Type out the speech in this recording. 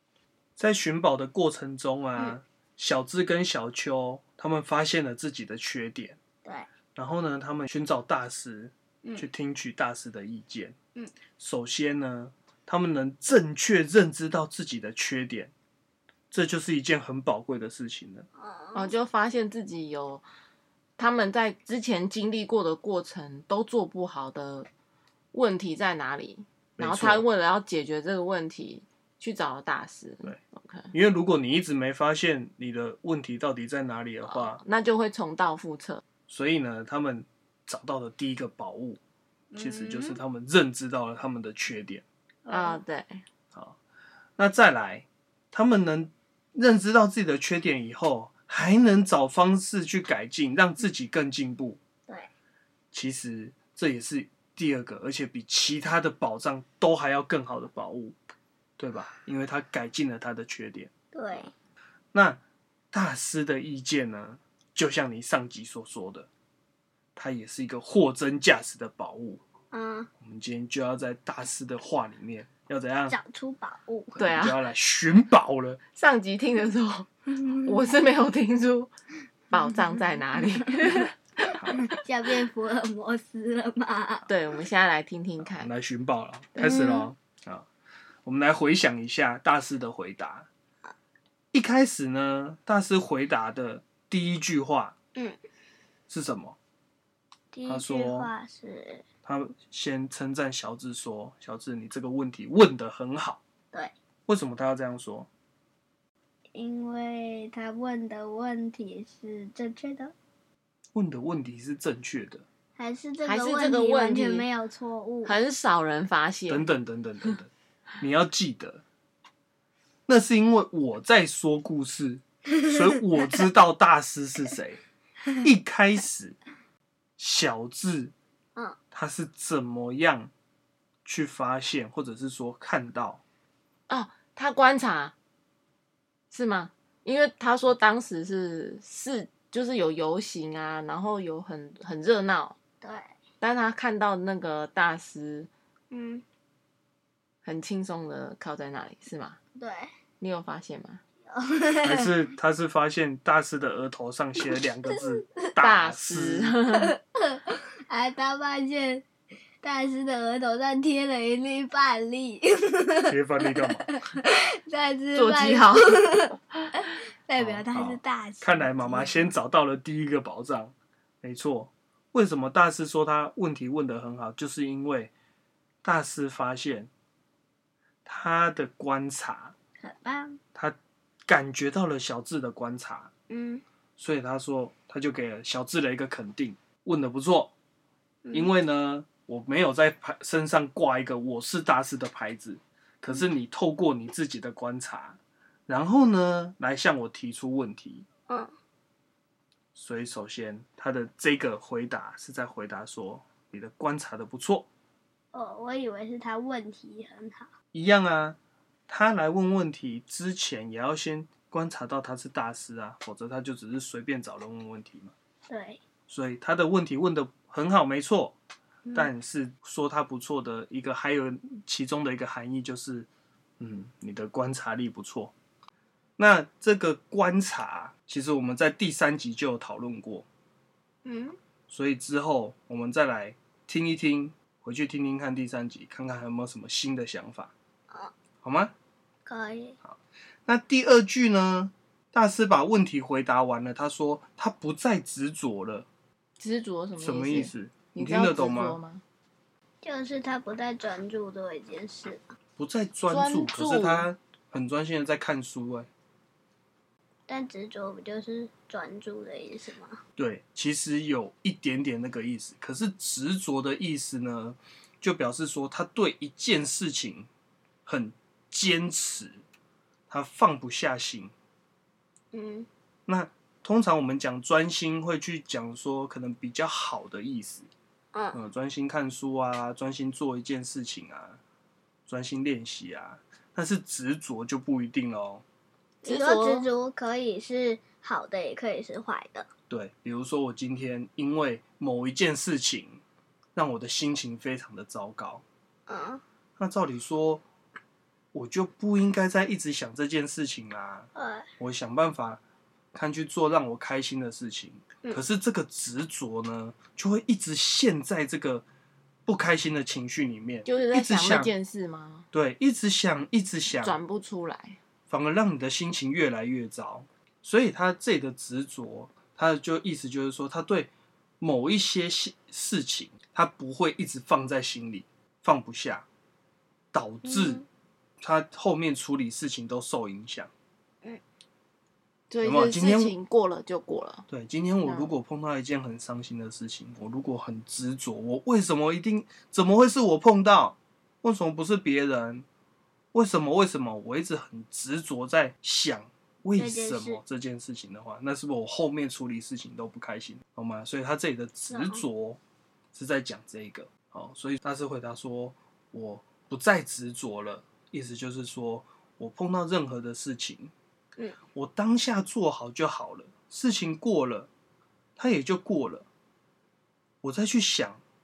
在寻宝的过程中啊，嗯小智跟小秋他们发现了自己的缺点，对，然后呢，他们寻找大师，嗯去听取大师的意见。嗯，首先呢，他们能正确认知到自己的缺点，这就是一件很宝贵的事情了。然嗯后哦，就发现自己有他们在之前经历过的过程都做不好的问题在哪里，没然后错他为了要解决这个问题去找了大师。对，OK，嗯因为如果你一直没发现你的问题到底在哪里的话，哦那就会重蹈覆辙。所以呢，他们找到的第一个宝物，其实就是嗯他们认知到了他们的缺点。啊、嗯哦对，那再来，他们能认知到自己的缺点以后，还能找方式去改进，让自己更进步。对，其实这也是第二个，而且比其他的宝藏都还要更好的宝物，对吧？因为他改进了他的缺点。对，那大师的意见呢，就像你上集所说的，它也是一个货真价实的宝物。嗯，我们今天就要在大师的话里面要怎样？找出宝物。嗯对啊 我们就要来寻宝了。上集听的时候 我是没有听出宝藏在 哪里。要变福尔摩斯了吗？对，我们现在来听听我看 们。来寻宝了，开始喽！嗯啊，我们来回想一下大师的回答。一开始呢，大师回答的第一句话，嗯，是什么？第一他句说话是他先称赞小智说：“小智，你这个问题问得很好。”对，为什么他要这样说？因为他问的问题是正确的，问的问题是正确的，还是这还个是这问个题问完全题没有错误？很少人发等现，等等等等等，你要记得，那是因为我在说故事，所以我知道大师是谁。一开始，小智，嗯，他是怎么样去发现，或者是说看到？哦他观察是吗？因为他说当时是是就是有游行啊，然后有很很热闹，对，但他看到那个大师嗯，很轻松的靠在那里，是吗？对，你有发现吗？还是他是发现大师的额头上写了两个 字“大师”，师，还他发现大师的额头上贴了一粒饭粒，直接翻译干嘛？大师 做饭记号，代表他是大师。哦看来妈妈先找到了第一个宝藏，没错。为什么大师说他问题问得很好，就是因为大师发现他的观察，很棒，他感觉到了小智的观察，嗯，所以他说他就给了小智了一个肯定，问的不错。嗯因为呢，我没有在牌身上挂一个我是大师的牌子，可是你透过你自己的观察，然后呢来向我提出问题，嗯，所以首先他的这个回答是在回答说你的观察的不错，哦，我以为是他问题很好，一样啊。他来问问题之前，也要先观察到他是大师啊，否则他就只是随便找人问问题嘛。对，所以他的问题问的很好，没错。嗯但是说他不错的一个，还有其中的一个含义就是，嗯，你的观察力不错。那这个观察，其实我们在第三集就有讨论过，嗯，所以之后我们再来听一听，回去听听看第三集，看看还有没有什么新的想法，好吗？可以，那第二句呢？大师把问题回答完了，他说他不再执着了，执着什么什么意？思？你你知听道得懂执吗？着吗？就是他不再专注做一件事，不再专注，专注可是他很专心的在看书、哎，但执着不就是专注的意思吗？对，其实有一点点那个意思。可是执着的意思呢，就表示说他对一件事情很坚持，他放不下心。嗯，那通常我们讲专心，会去讲说可能比较好的意思，嗯，嗯，专心看书啊，专心做一件事情啊，专心练习啊。但是执着就不一定哦。你执说执着着可以是好的，也可以是坏的，对，比如说我今天因为某一件事情，让我的心情非常的糟糕，嗯那照理说，我就不应该再一直想这件事情啦、呃我想办法看去做让我开心的事情。嗯可是这个执着呢，就会一直陷在这个不开心的情绪里面，就是一在直想那想，件事吗？对，一直想，一直想，转不出来，反而让你的心情越来越糟。所以他这里的执着，他就意思就是说，他对某一些事事情，他不会一直放在心里，放不下，导致嗯他后面处理事情都受影响。所以有没有这今天事情过了就过了，对，今天我嗯如果碰到一件很伤心的事情，我如果很执着，我为什么一定怎么会是我碰到？为什么不是别人？为什么？为什么？我一直很执着在想为什这件么事这件事情的话，那是不是我后面处理事情都不开心，好吗？所以他这里的执嗯着是在讲这个，好，所以他是回答说我不再执着了，意思就是说我碰到任何的事情，嗯，我当下做好就好了，事情过了，它也就过了，我再去想，